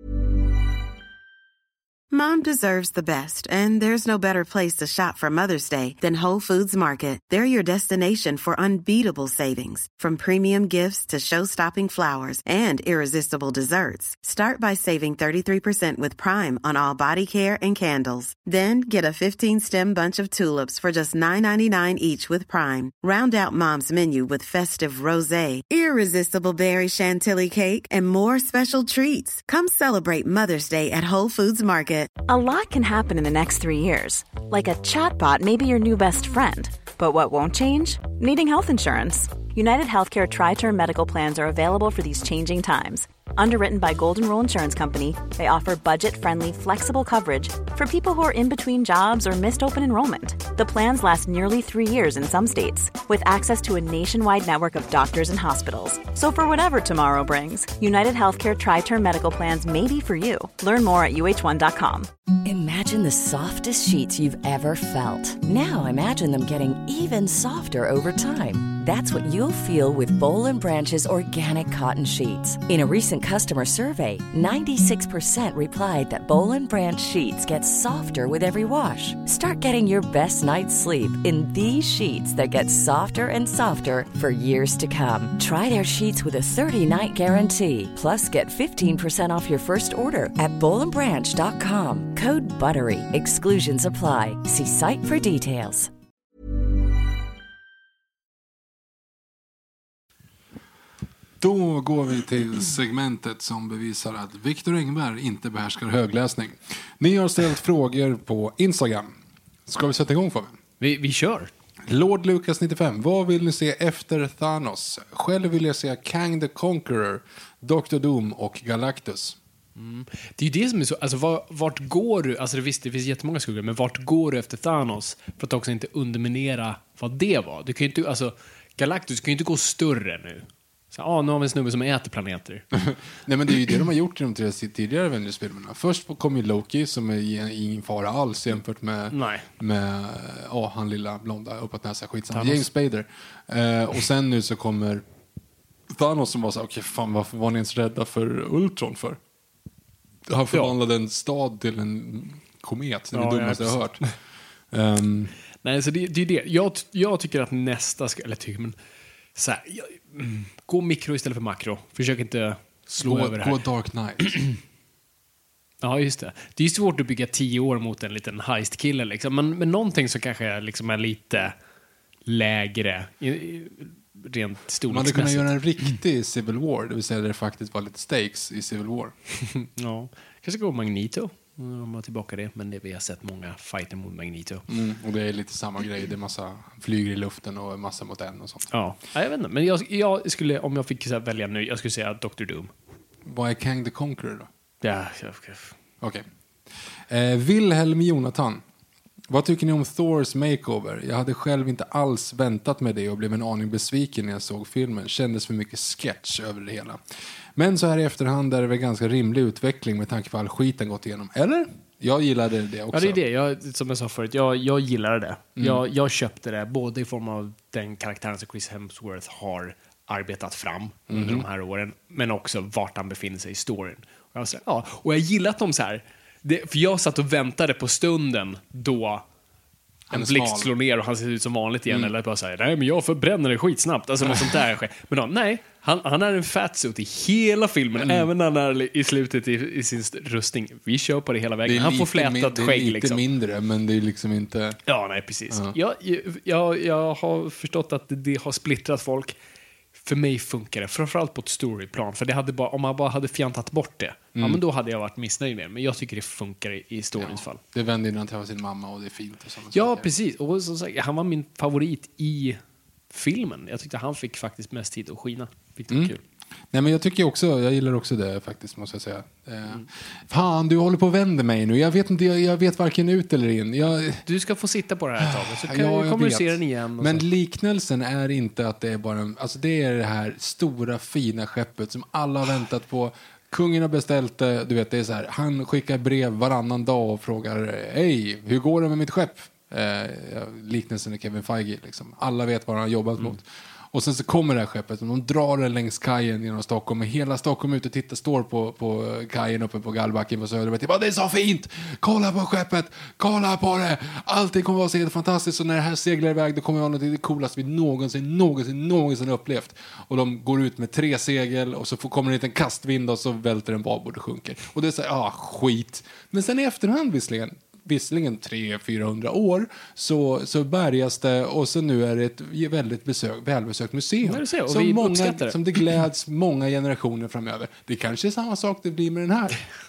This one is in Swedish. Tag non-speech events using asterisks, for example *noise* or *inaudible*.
Mom deserves the best, and there's no better place to shop for Mother's Day than Whole Foods Market. They're your destination for unbeatable savings, from premium gifts to show-stopping flowers and irresistible desserts. Start by saving 33% with Prime on all body care and candles. Then get a 15-stem bunch of tulips for just $9.99 each with Prime. Round out Mom's menu with festive rosé, irresistible berry chantilly cake, and more special treats. Come celebrate Mother's Day at Whole Foods Market. A lot can happen in the next three years. Like a chatbot may be your new best friend. But what won't change? Needing health insurance. United Healthcare Tri Term Medical Plans are available for these changing times. Underwritten by Golden Rule Insurance Company, they offer budget friendly, flexible coverage for people who are in between jobs or missed open enrollment. The plans last nearly three years in some states, with access to a nationwide network of doctors and hospitals. So, for whatever tomorrow brings, United Healthcare Tri Term Medical Plans may be for you. Learn more at uh1.com. Imagine the softest sheets you've ever felt. Now imagine them getting even softer over time. That's what you'll feel with Bowl and Branch's organic cotton sheets. In a recent customer survey, 96% replied that Bowl and Branch sheets get softer with every wash. Start getting your best night's sleep in these sheets that get softer and softer for years to come. Try their sheets with a 30-night guarantee. Plus, get 15% off your first order at bowlandbranch.com. Code BUTTERY. Exclusions apply. See site for details. Då går vi till segmentet som bevisar att Viktor Engberg inte behärskar högläsning. Ni har ställt frågor på Instagram. Ska vi sätta igång Fabian? Vi, vi kör. Lord Lucas 95. Vad vill ni se efter Thanos? Själv vill jag se Kang the Conqueror, Dr. Doom och Galactus. Det är ju det som är så, alltså var, vart går du, alltså visst det finns jättemånga skuggor, men vart går du efter Thanos för att också inte underminera vad det var? Du kan ju inte, alltså Galactus kan ju inte gå större nu. Så, ah, nu har vi en snubbe som äter planeter. *laughs* Nej men det är ju det de har gjort i de tre tidigare Avengers-filmerna. Först kom ju Loki som är ingen fara alls jämfört med, Nej. med ja, han lilla blonda uppåt näsa, skitsamma. Thanos. James Spader. Eh, och sen nu så kommer Thanos som var så okej fan varför var ni ens rädda för Ultron för? Han förvandlade en stad till en komet, det är Ja, det ja, dummaste jag har hört. Ehm, Nej, så det, det är det. Jag, jag tycker att nästa, ska, eller tycker, men så här, jag, mm, gå mikro istället för makro. Försök inte slå gå, över det här. gå Dark Knight. *clears throat* Ja, just det. Det är svårt att bygga tio år mot en liten heist-kille, liksom. men, men någonting som kanske är, liksom är lite lägre, i, i, rent Man hade storleksmässigt. kunnat göra en riktig Civil War, det vill säga där det faktiskt var lite stakes i Civil War. *laughs* Ja, kanske gå Magneto. Om man har tillbaka det, men det, vi har sett många fighter mot Magneto. Mm, och det är lite samma grej, det är massa flyger i luften och massa mot en och sånt. Ja, ja, jag vet inte. Men jag, jag skulle, om jag fick välja nu, jag skulle säga Dr. Doom. Vad är Kang the Conqueror då? Ja, Okej. Eh, Wilhelm Jonathan. Vad tycker ni om Thors makeover? Jag hade själv inte alls väntat mig det och blev en aning besviken när jag såg filmen. Kändes för mycket sketch över det hela. Men så här i efterhand är det väl ganska rimlig utveckling med tanke på all skit den gått igenom. Eller? Jag gillade det också. Ja, det är det. Jag, som jag sa förut, jag, jag gillade det. Jag, jag köpte det både i form av den karaktären som Chris Hemsworth har arbetat fram under de här åren, men också vart han befinner sig i storyn. Och jag, så ja, och jag gillar att de så här, det, för jag satt och väntade på stunden då en blixt slår ner och han ser ut som vanligt igen. Eller bara säger nej men jag förbränner det skitsnabbt. Alltså något sånt där sker. *laughs* Men då, nej, han, han är en fatsuit i hela filmen. Även när han är i slutet i, i sin st- rustning. Vi kör på det hela Det vägen. Han får flätat Det är skägg lite liksom. mindre, men det är liksom inte... Ja, nej precis. Jag, jag, jag har förstått att det, det har splittrat folk. För mig funkar det, framförallt på ett storyplan. För det hade bara, om man bara hade fjantat bort det, ja, men då hade jag varit missnöjd med det. Men jag tycker det funkar i, storyns fall. Det vänder när han träffar sin mamma och det är fint. Och sådana Ja, saker. precis. Och som sagt, han var min favorit i filmen. Jag tyckte han fick faktiskt mest tid att skina. Vilket var kul. Nej, men jag tycker också, jag gillar också det faktiskt, måste jag säga. Eh, Fan, du håller på att vända mig nu. Jag vet inte, jag, jag vet varken ut eller in. Jag, Du ska få sitta på det här ett tag, så kan, Ja, jag kommer du se den igen. Och Men så. liknelsen är inte att det är bara alltså det är det här stora fina skeppet som alla har väntat på. Kungen har beställt det, du vet det är så här, han skickar brev varannan dag och frågar hej, hur går det med mitt skepp? Eh, liknelsen är Kevin Feige liksom. Alla vet vad han har jobbat Mm. mot. Och sen så kommer det här skeppet och de drar den längs kajen genom Stockholm och hela Stockholm ute och tittar, står på, på kajen uppe på Gallbacken på Söder och typ, det är så fint! Kolla på skeppet! Kolla på det! Allting kommer att vara så helt fantastiskt och när det här seglar iväg då kommer det vara något av det coolaste vi någonsin, någonsin, någonsin upplevt. Och de går ut med tre segel och så får, kommer det en liten kastvind och så välter en babord och sjunker. Och det är så här, ah skit. Men sen i efterhand visserligen, visserligen 300-400 år, så, så bärgas det och så nu är det ett väldigt besök, välbesökt museum. Du ser, som, många, det. som det gläds många generationer framöver. Det kanske är samma sak det blir med den här.